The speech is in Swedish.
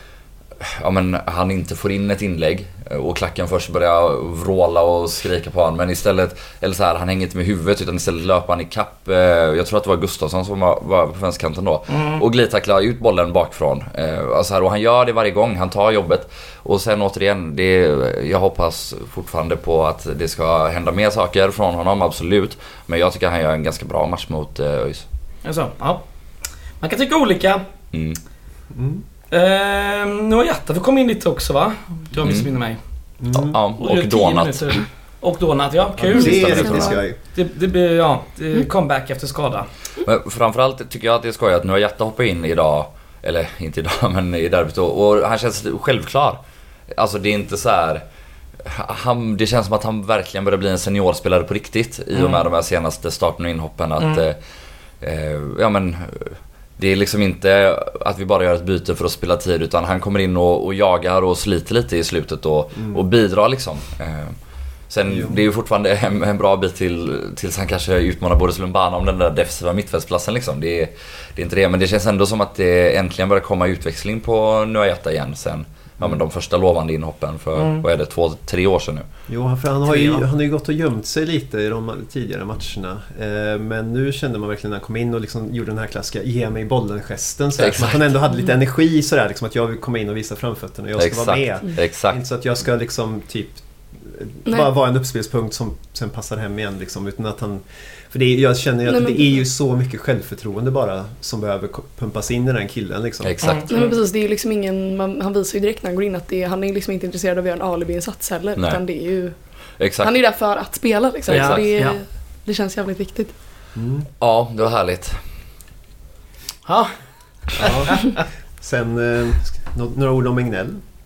ja, men, han inte får in ett inlägg eh, och klacken först börjar vråla och skrika på honom. Men istället, eller så här, han hänger inte med huvudet utan istället löper han i kapp. eh, Jag tror att det var Gustafsson som var, var på vänsterkanten då. Och glidtacklar ut bollen bakifrån. Eh, Alltså här, och han gör det varje gång, han tar jobbet. Och sen återigen, det, jag hoppas fortfarande på att det ska hända mer saker från honom, absolut. Men jag tycker han gör en ganska bra match mot eh, ÖIS. Alltså, ja. Man kan tycka olika. Mm. Mm. Ehm, nu har Jatta fått komma in lite också va? Du har Mm. missminner mig. Mm. Ja, och gör tio Donat. minuter. Och Donat ja, Det kul. är minuten. riktigt skoj. Det, det blir, ja, det är comeback efter skada. Men framförallt tycker jag att det är skoj att nu har Jatta hoppat in idag, eller inte idag men i derbyt och, och han känns självklar. Alltså det är inte så här. Han, det känns som att han verkligen börjar bli en seniorspelare på riktigt i och med de här senaste starten och inhoppen. Att, Mm. eh, eh, ja, men, eh, det är liksom inte att vi bara gör ett byte för att spela tid utan han kommer in och, och jagar och sliter lite i slutet och, och bidrar liksom. Eh, Sen Jo. det är ju fortfarande en, en bra bit till, tills han kanske utmanar både Lumbana om den där defensiva mittfältsplatsen liksom. Det är, det är inte det, men det känns ändå som att det äntligen börjar komma utväxling på Nuajata igen sen. Ja men de första lovande inhoppen för, Mm. vad är det, två, tre år sedan nu. Jo, han- för han har, ju, Tre, va? han har ju gått och gömt sig lite i de tidigare matcherna. Eh, Men nu kände man verkligen när han kom in och liksom gjorde den här klassiska ge mig bollen-gesten. Så här, som att Exakt. han ändå hade lite Mm. energi sådär, liksom att jag vill komma in och visa framfötterna och jag ska vara med. Exakt, Det är exakt. Inte så att jag ska liksom typ Nej. bara vara en uppspelspunkt som sen passar hem igen liksom, utan att han... För det är, jag känner ju att Nej, men- det är ju så mycket självförtroende bara som behöver ko- pumpas in i den killen liksom. Exakt. Mm. Nej men precis, det är ju liksom ingen, man, han visar ju direkt när han går in att det, han är liksom inte intresserad av att göra en alibi-insats heller. Nej. Utan det är ju, Exakt. han är ju där för att spela liksom. Ja, Så det, ja. det känns jävligt viktigt. Mm. Ja, det var härligt. Ja, Ja. Sen eh, sk- nå- några ord om Egnell.